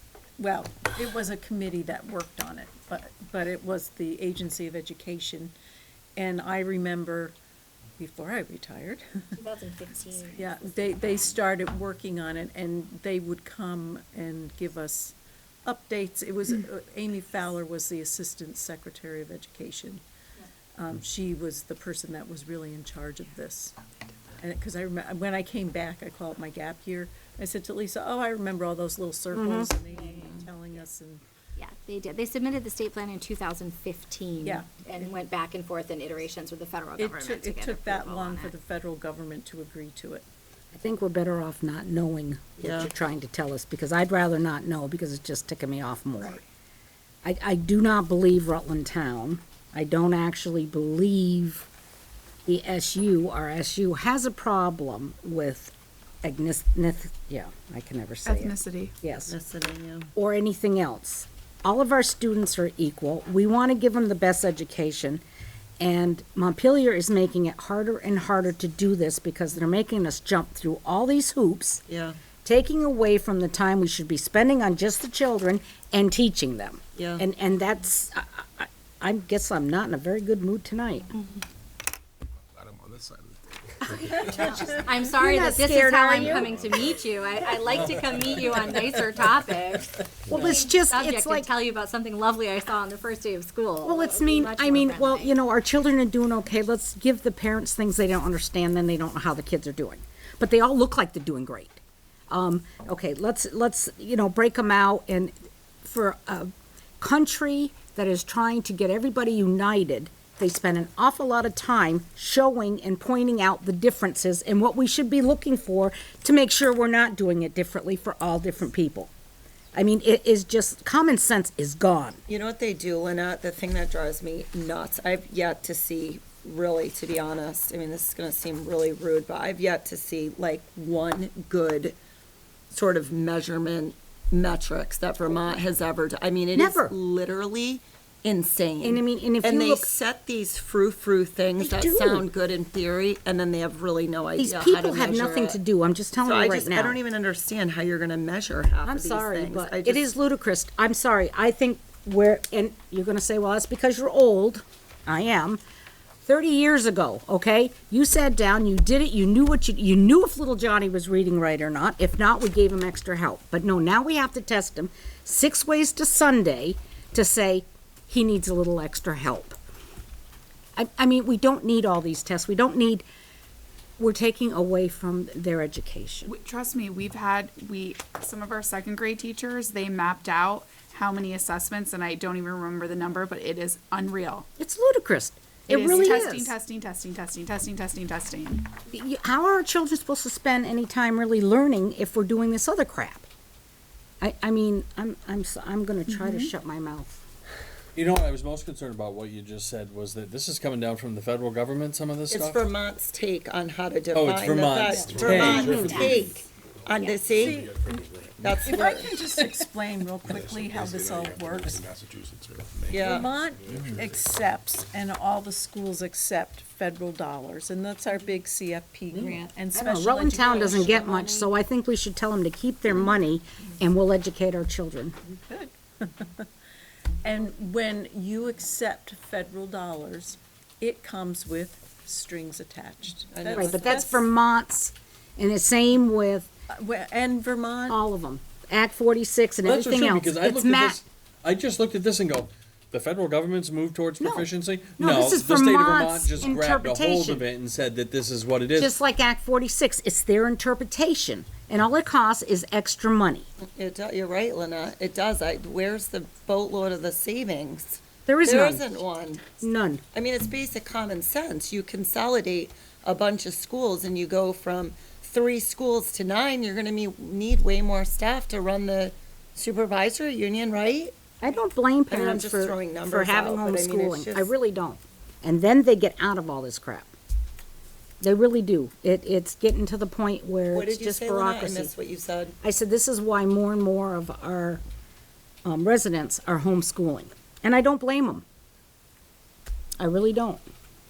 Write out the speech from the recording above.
well, it was a committee that worked on it, but, but it was the Agency of Education. And I remember, before I retired, 2015. yeah, they, they started working on it and they would come and give us updates. It was, uh, Amy Fowler was the Assistant Secretary of Education. Um, she was the person that was really in charge of this. And, because I remember, when I came back, I call it my gap year, I said to Lisa, oh, I remember all those little circles and they were Mm-hmm. telling us and, Yeah, they did. They submitted the state plan in 2015. Yeah. And went back and forth in iterations with the federal it government to took, it get took that approval on long for it. the federal government to agree to it. I think we're better off not knowing what Yeah. you're trying to tell us, because I'd rather not know, because it's just ticking me off more. I, I do not believe Rutland Town. I don't actually believe the SU, our SU has a problem with agnes, nith- yeah, I can never say it. ethnicity. Yes Listening, or anything else. All of our students are equal. We want to give them the best education. And Montpelier is making it harder and harder to do this because they're making us jump through all these hoops, yeah, taking away from the time we should be spending on just the children and teaching them. Yeah. And, and that's, I, I, I guess I'm not in a very good mood tonight. Glad I'm on this side of the table. I'm sorry You're that not this is scared, how are I'm you? coming to meet you. I, I like to come meet you on nicer topics. Well, it's just, Subject it's and like. tell you about something lovely I saw on the first day of school. Well, It it's would be mean, much I more mean, well, friendly. you know, our children are doing okay. Let's give the parents things they don't understand, then they don't know how the kids are doing. But they all look like they're doing great. Um, okay, let's, let's, you know, break them out and for a country that is trying to get everybody united, they spend an awful lot of time showing and pointing out the differences and what we should be looking for to make sure we're not doing it differently for all different people. I mean, it is just, common sense is gone. You know what they do, Lynette? The thing that drives me nuts, I've yet to see, really, to be honest, I mean, this is gonna seem really rude, but I've yet to see like one good sort of measurement metrics that Vermont has ever, d- I mean, it is Never. literally insane. And I mean, and if you they look- set these frou-frou things They that do. sound good in theory, and then they have really no These idea how to people have measure nothing it. to do, I'm just telling So you I right just, now. I don't even understand how you're gonna measure I'm half of these things. sorry, but I it just- is ludicrous. I'm sorry. I think we're, and you're gonna say, well, that's because you're old. I am. Thirty years ago, okay, you sat down, you did it, you knew what you, you knew if little Johnny was reading right or not. If not, we gave him extra help. But no, now we have to test him six ways to Sunday to say he needs a little extra help. I, I mean, we don't need all these tests. We don't need, we're taking away from their education. We- Trust me, we've had, we, some of our second grade teachers, they mapped out how many assessments, and I don't even remember the number, but it is unreal. It's ludicrous. It, is really testing, is. Testing, testing, testing, testing, testing, testing. Y- How are our children supposed to spend any time really learning if we're doing this other crap? I, I mean, I'm, I'm, so- I'm gonna try to Mm-hmm. shut my mouth. You know what I was most concerned about what you just said was that this is coming down from the federal government, some of this It's stuff. Oh, Vermont's take on how to define the Vermont's fact- take. Vermont's take on the, see? That's If I what, can just explain real quickly how this all works. Massachusetts or Maine. yeah, Vermont accepts, and all the schools accept federal dollars, and that's our big CFP grant and Mm. I don't know, special Rutland Town doesn't get education much, so I think we should tell them to keep Mm-hmm. their money and we'll educate our children. money. And when you accept federal dollars, it comes with strings attached. Right, but that's Vermont's and the same with Where- And Vermont, all of them. Act forty-six and Well, that's for everything sure, else. because I It's looked at ma- this, I just looked at this and go, the federal government's moved towards No. proficiency? No, No, this is the state of Vermont Vermont's just grabbed a hold interpretation. of it and said that this is what it is. Just like Act forty-six, it's their interpretation and all it costs is extra money. it, do- you're right, Lynette, it does, I, where's the boatload of the savings? There is There none, isn't one. none. I mean, it's basic common sense, you consolidate a bunch of schools and you go from three schools to nine, you're gonna me, need way more staff to run the supervisory union, right? I don't blame I mean, I'm parents just for, throwing for numbers having out, but I mean, it's homeschooling. I just- really don't. And then they get out of all this crap. They really do. It, it's getting to the point where What it's did you just say, Lynette? I bureaucracy. missed what you said. I said, this is why more and more of our um, residents are homeschooling. And I don't blame them. I really don't.